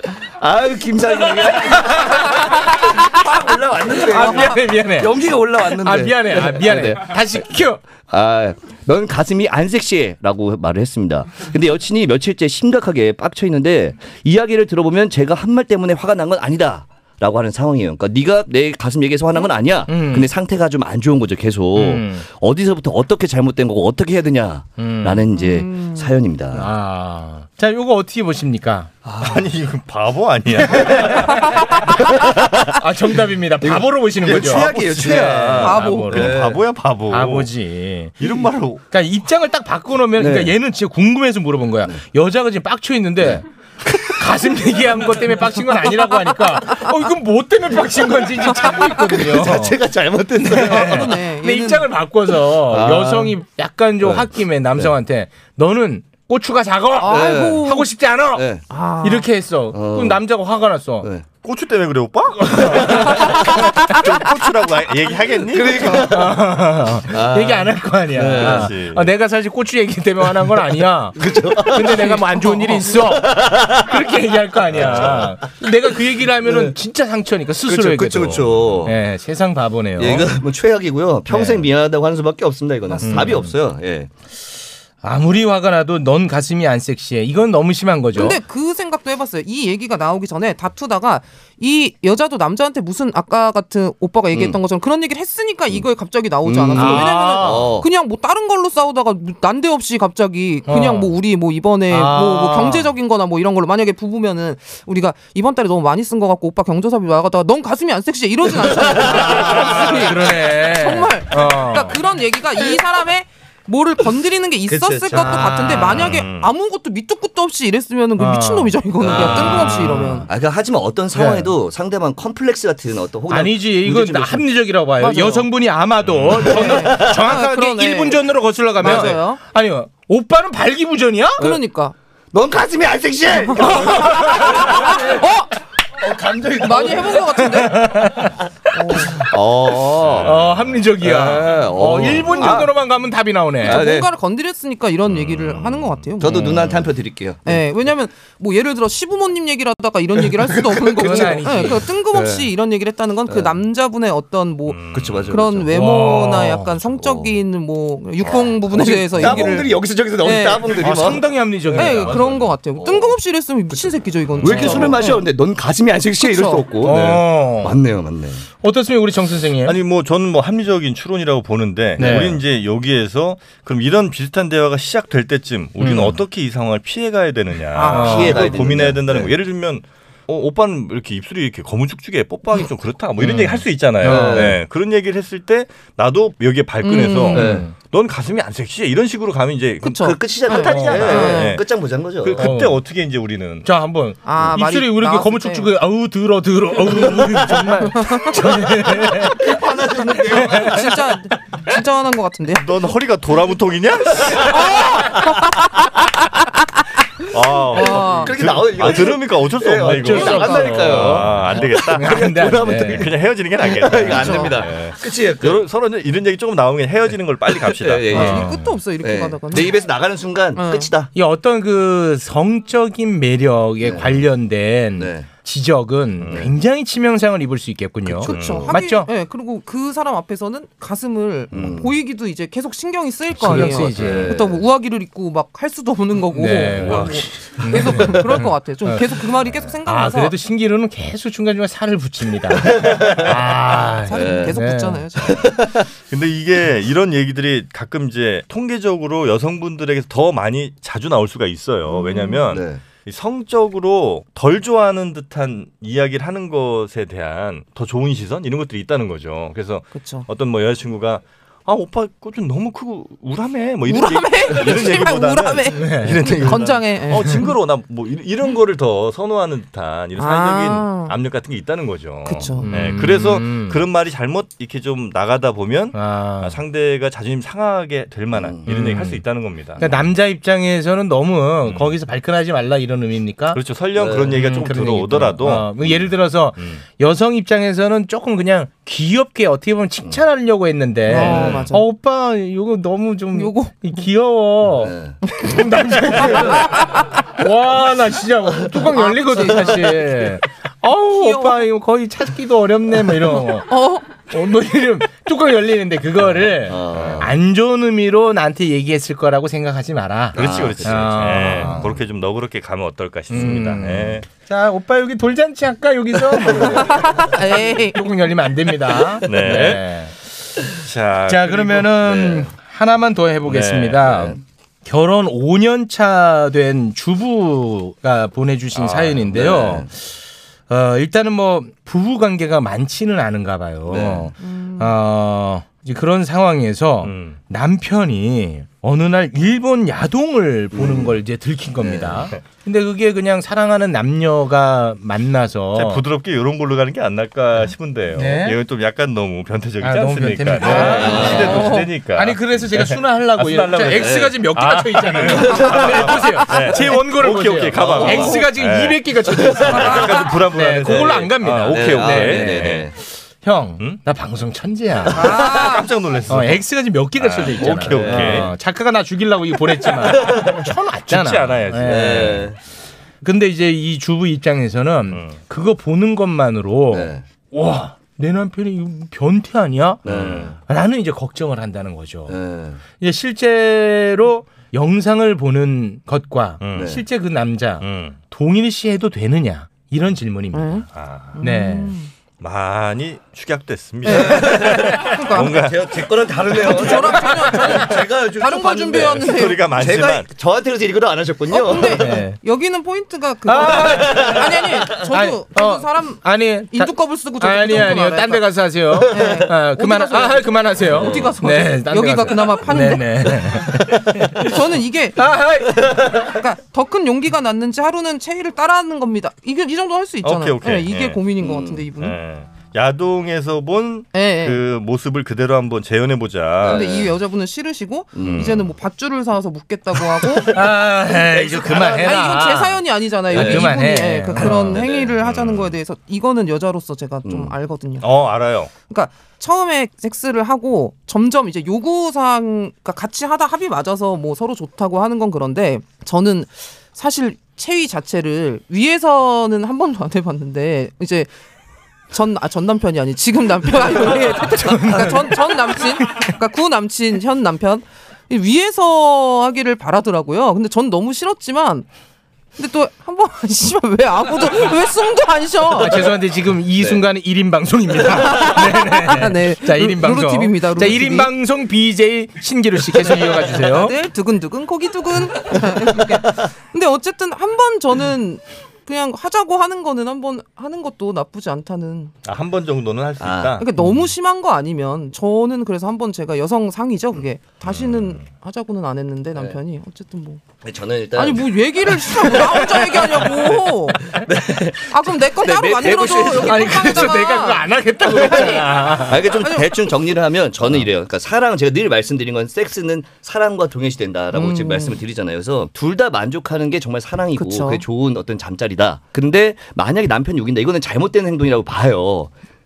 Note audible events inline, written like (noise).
아유, 김상희. 확 올라왔는데. 아, (laughs) 미안해, 미안해. 연기가 올라왔는데. 아, 미안해. 아, 미안해. 네. 다시 큐. 아, 넌 가슴이 안 섹시해라고 말을 했습니다. 근데 여친이 며칠째 심각하게 빡쳐 있는데 이야기를 들어보면 제가 한 말 때문에 화가 난 건 아니다. 라고 하는 상황이에요. 그러니까 네가 내 가슴 얘기해서 화난 건 아니야. 음. 근데 상태가 좀 안 좋은 거죠. 계속 음. 어디서부터 어떻게 잘못된 거고 어떻게 해야 되냐라는 이제 사연입니다. 음. 아, 자, 요거 어떻게 보십니까? 그러니까 아니, 그 이거 바보 아니야? 아, 정답입니다. 바보로 보시는 이거 거죠. 최악이에요, 최악. 바보. 네. 그냥 바보야, 아, 바보. 바보지. 이런 말로. 그러니까 입장을 딱 바꿔놓으면, 네. 그러니까 얘는 진짜 궁금해서 물어본 네. 거야. 여자가 지금 빡쳐 있는데. (laughs) 가슴 얘기한 것 때문에 빡친 건 아니라고 하니까 어 이건 뭐 때문에 빡친 건지 지금 찾고 있거든요. 그 자체가 잘못된 근데 입장을 바꿔서 아. 네. 여성이 약간 좀 홧김에 남성한테 너는 고추가 작아. 네. 아이고. 하고 싶지 않아. 이렇게 했어. 그럼 남자가 화가 났어. 네. 고추 때문에 그래 오빠? 고추라고 하- (laughs) 얘기하겠니? 그렇죠. 그러니까 얘기 안 할 거 아니야. 네, 그렇지. 아, 내가 사실 고추 얘기 때문에 화난 (laughs) 건 아니야. 근데 내가 뭐 안 좋은 일이 있어. 그렇게 얘기할 거 아니야. 내가 그 얘기를 하면은 진짜 상처니까 스스로에게도. 네. 그렇죠, 그렇죠. 예, 세상 바보네요. 네. 예, 이거 뭐 최악이고요. 평생 미안하다고 하는 수밖에 없습니다. 이거는 음. 답이 없어요. 예. 아무리 화가 나도 넌 가슴이 안 섹시해. 이건 너무 심한 거죠. 근데 그 생각도 해봤어요. 이 얘기가 나오기 전에 다투다가 이 여자도 남자한테 무슨 아까 같은 오빠가 얘기했던 음. 것처럼 그런 얘기를 했으니까 이거에 갑자기 나오지 음. 않았어요. 아. 왜냐면 어. 은 그냥 뭐 다른 걸로 싸우다가 난데없이 갑자기 그냥 어. 뭐 우리 뭐 이번에 아. 뭐, 뭐 경제적인 거나 뭐 이런 걸로 만약에 부부면은 우리가 이번 달에 너무 많이 쓴 것 같고 오빠 경조사비 나가다가 넌 가슴이 안 섹시해 이러진 (laughs) 않잖아요. 그러네. 정말. 어. 그러니까 그런 얘기가 이 사람의 뭐를 건드리는 게 있었을 그치, 그치. 것도 아. 같은데 만약에 아무것도 밑도 끝도 없이 이랬으면 그 아. 미친놈이죠 이거는 그냥 뜬금없이 이러면 네. 아, 그러니까 하지만 어떤 상황에도 상대방 컴플렉스 같은 어떤 혹은 아니지 이건 문제점이 있으면 합리적이라고 봐요. 맞아요. 음. 네. 아, 여성분이 아마도 정- 정확하게 그러네. 1분 전으로 거슬러 가면 맞아요. 아니요. 오빠는 발기부전이야? 그러니까. 넌 가슴이 안 섹시해. 감정이 많이 해본 것 같은데. (laughs) 어, 합리적이야. 예, 어, 어. 아, 1분 정도로만 가면 답이 나오네. 음. 그러니까 뭔가를 건드렸으니까 이런 얘기를 하는 것 같아요. 뭐. 저도 누나한테 한 표 드릴게요. 예, 왜냐면 뭐 예를 들어 시부모님 얘기를 하다가 이런 얘기를 할 수도 없는 거고. 그건 예, 아니지. 그러니까 뜬금없이 네. 이런 얘기를 했다는 건 그 네. 남자분의 어떤 뭐 그렇죠, 맞아요. 그런 맞아요. 외모나 와. 약간 성적인 뭐 육성 부분에 지금 대해서 따봉들이 얘기를 여기서 저기서 나오는 따봉들이 뭐. 막. 아, 상당히 합리적이네. 네, 그런 것 같아요. 그런 거 이랬으면 미친 새끼죠 이건. 왜 이렇게 진짜로. 네. 술을 마셔? 근데 넌 가슴이 안 섹시해 이럴 수 그쵸. 없고. 네. 어. 맞네요, 맞네. 어떻습니까 우리 정 선생님? 아니 뭐 저는 뭐 합리적인 추론이라고 보는데 네. 우리는 이제 여기에서 그럼 이런 비슷한 대화가 시작될 때쯤 우리는 음. 어떻게 이 상황을 피해가야 되느냐 아, 피해가야 그걸 고민해야 되는데. 된다는 거. 예를 들면 어, 오빠는 이렇게 입술이 이렇게 거무죽죽해 뽀뽀하기 좀 그렇다 뭐 이런 음. 얘기 할 수 있잖아요. 어. 네. 그런 얘기를 했을 때 나도 여기에 발끈해서 음. 네. 넌 가슴이 안 섹시해 이런 식으로 가면 이제 그, 그 끝이잖아요. 파탄이잖아요. 네. 네. 끝장 보자는 거죠. 그, 그때 어. 떻게 이제 우리는 자 한번 아, 입술이 왜 이렇게 거무축축해? 아우 더러 더러. (laughs) 아우 정말. (laughs) 진짜 진짜 화난 것 같은데. 넌 허리가 도라무통이냐? 아, 그렇게 나와요, 이거. 아, 들으니까 어쩔 수 예, 없네 이거. 어쩔 수 없다니까요. 아, 안 되겠다. 안 네. 돼, 안 그러면 돼. 그냥 헤어지는 게 낫겠다. 이거 안 됩니다. 끝이에요. 여러, 서로 이제 이런 얘기 조금 나오면 헤어지는 걸 빨리 갑시다. 예, 예, 예. 어. 끝도 없어 아, 이렇게 가다가. 내 입에서 나가는 순간 끝이다. 네. 이 어떤 그 성적인 매력에 관련된 음. 지적은 굉장히 치명상을 입을 수 있겠군요. 그렇죠. 하긴- 맞죠? 예, 그리고 그 사람 앞에서는 가슴을 음. 막 보이기도 이제 계속 신경이 쓰일 거 신경 아니에요. 쓰이지. 네. 그렇다고 뭐 우아기를 입고 막 할 수도 없는 거고. 네, 뭐 우아기. 계속 그럴 것 같아요. 좀 네. 계속 그 말이 계속 아 생각나서. 그래도 신기루는 계속 중간중간 살을 붙입니다. 아, 살을 네. 계속 네. 붙잖아요. 근데 이게 이런 얘기들이 가끔 이제 통계적으로 여성분들에게 더 많이 자주 나올 수가 음. 있어요. 왜냐하면 이 성적으로 덜 좋아하는 듯한 이야기를 하는 것에 대한 더 좋은 시선 이런 것들이 있다는 거죠. 그래서 어떤 뭐 여자친구가 아 오빠 꽃은 너무 크고 (laughs) 우람해 뭐 이런 우람해? (laughs) 얘기, 이런 씨발, 얘기보다는 우람해. 네. 이런 얘기보다는 건장해. 어 징그러워 나뭐 이런 거를 더 선호하는 듯한 이런 사회적인 아. 압력 같은 게 있다는 거죠. 그쵸. 네, 음. 그래서 그런 말이 잘못 이렇게 좀 나가다 보면 아, 상대가 자존심 상하게 될 만한 이런 음. 얘기 할 수 있다는 겁니다. 그러니까 남자 입장에서는 너무 거기서 발끈하지 말라 이런 의미입니까? 음. 네. 음, 그렇죠. 설령 그런 얘기가 조금 그런 들어오더라도. 음. 얘기구나. 어, 뭐 예를 들어서 여성 입장에서는 조금 그냥 귀엽게 어떻게 보면 칭찬하려고 했는데 어, 어, 맞아. 오빠 요거 너무 좀 귀여워. 네. (laughs) 와나 진짜 뚜껑 열리거든 아, 진짜. 사실. 어우 오빠 이거 거의 찾기도 어렵네 뭐 이런 거. 어? 뭐 이름 뚜껑 열리는데 그거를 어. 안 좋은 의미로 나한테 얘기했을 거라고 생각하지 마라. 그렇지, 그렇지. 아. 예, 그렇게 좀 너그럽게 가면 어떨까 싶습니다. 예. 자 오빠 여기 돌잔치 할까 여기서 뭐 에이. 뚜껑 열리면 안 됩니다. 네. 자, 자 아, 그리고- 네. 그러면은 하나만 더 해보겠습니다. 결혼 5년 차 된 주부가 보내주신 아, 네. 사연인데요. 네. 어, 일단은 뭐 부부 관계가 많지는 않은가 봐요. 어, 이제 그런 상황에서 음. 남편이 어느 날 일본 야동을 음. 보는 걸 이제 들킨 겁니다. 네. 근데 그게 그냥 사랑하는 남녀가 자, 만나서 부드럽게 이런 걸로 가는 게 안 날까 싶은데요. 네. 얘는 좀 약간 너무 변태적이지 아, 너무 않습니까? 변태입니다. 네. 아. 시대도 시대니까. 아니, 그래서 제가 순화하려고 예. 아, 순화하려고 자, 그랬어요. X가 지금 몇개 아. (laughs) 쳐져 있잖아요. 네, 보세요. 제 원고를 오케이, 보세요. 오케이, 가봐. 가봐. X가 지금 네. 200개가 쳐져 있어요. 약간 좀 불안불안해. 네, 그걸로 안 갑니다. 아, 네. 오케이, 오케이. 형, 음? 나 방송 천재야. 아, 깜짝 놀랐어. 어, X가 지금 몇 개가 아, 쳐져 있잖아. 오케이, 오케이. 어, 작가가 나 죽이려고 (laughs) 이거 보냈지만 처음 왔잖아. 죽지 않아야지. 예. 네. 근데 이제 이 주부 입장에서는 음. 그거 보는 것만으로 네. 와. 내 남편이 이거 변태 아니야? 네. 라는 이제 걱정을 한다는 거죠. 이제 실제로 영상을 보는 것과 네. 음. 실제 그 남자 음. 동일시해도 되느냐 이런 질문입니다. 아. 음. 네. 음. 많이 축약됐습니다. 네. 그러니까. 뭔가 제- 제 거랑 다르네요. 네, 저랑 제가 좀 아, 다른 거 봤는데. 준비했는데. 스토리가 많지만. 제가 저한테 그래서 이거를 안 하셨군요. 어, 네. (laughs) 여기는 포인트가 그거. 아! 아니 아니 저도 아니, 어. 저도 사람 아니 인두껍을 쓰고 저도 아니 그 정도는 아니요 딴 데 알아요. 가서 하세요. 아, 그만 네. 어디 가서 아 그만하세요. 어디 가서 네, 딴데 여기가 가서. 그나마 파는데? 네, 네. (laughs) 아, 저는 이게 그러니까 더 큰 용기가 났는지 하루는 체위를 따라하는 겁니다. 이게 이 정도 할 수 있잖아요. 오케이, 오케이. 네, 이게 예. 고민인 음. 것 같은데 이분은. 예. 야동에서 본 그 예, 예. 모습을 그대로 한번 재현해 아, 보자. 예. 근데 이 여자분은 싫으시고 음. 이제는 뭐 밧줄을 사와서 묶겠다고 하고 (laughs) 아, 에이, 이거 그만해라. 네, 아니 이건 제 사연이 아니잖아요. 아, 여기 이분이 그만해. 아, 네. 음. 예, 그, 런 행위를 하자는 거에 대해서 이거는 여자로서 제가 좀 알거든요. 어 알아요. 그러니까 처음에 섹스를 하고 점점 이제 요구사항 그러니까 같이 하다 합이 맞아서 뭐 서로 좋다고 하는 건 그런데 저는 사실 체위 자체를 위에서는 한 번도 안 해봤는데 이제 전, 아, 전 남편이 아니 지금 남편 아니 우리 그러니까 전, 전 남친 그러니까 구 남친 현 남편 이 위에서 하기를 바라더라고요 근데 전 너무 싫었지만 근데 또 한번 (laughs) 씨발 왜 아무도 왜 숨도 안 쉬어 아, 죄송한데 지금 네. 이 순간은 (laughs) 1인 방송입니다. 네, 네. 자, 1인 방송. 루루TV입니다, 자, 1인 루루TV. 방송 BJ 신기루 씨 계속 이어가 주세요. 네. 다들 두근두근 고기 두근. (laughs) 근데 어쨌든 한 번 저는 그냥 하자고 하는 거는 한 번 하는 것도 나쁘지 않다는. 아, 한 번 정도는 할 수 아. 있다. 그러니까 너무 심한 거 아니면 저는 그래서 한 번 제가 여성 상이죠 그게 다시는 하자고는 안 했는데 남편이 어쨌든 뭐 저는 일단 아니 뭐 얘기를 싫어 나 혼자 얘기하냐고 아 그럼 내 거 네, 따로 네, 만들어줘 내고 싶- 여기 아니, 팟빵에다가. 그래서 내가 그거 안 하겠다고 했잖아. 아, 이게 좀 대충 정리를 하면 저는 이래요. 그러니까 사랑 제가 늘 말씀드린 건 섹스는 사랑과 동일시 된다라고 음. 지금 말씀을 드리잖아요. 그래서 둘 다 만족하는 게 정말 사랑이고 그쵸. 그게 좋은 어떤 잠자리다. 근데 만약에 남편이 우긴다 이거는 잘못된 행동이라고 봐요.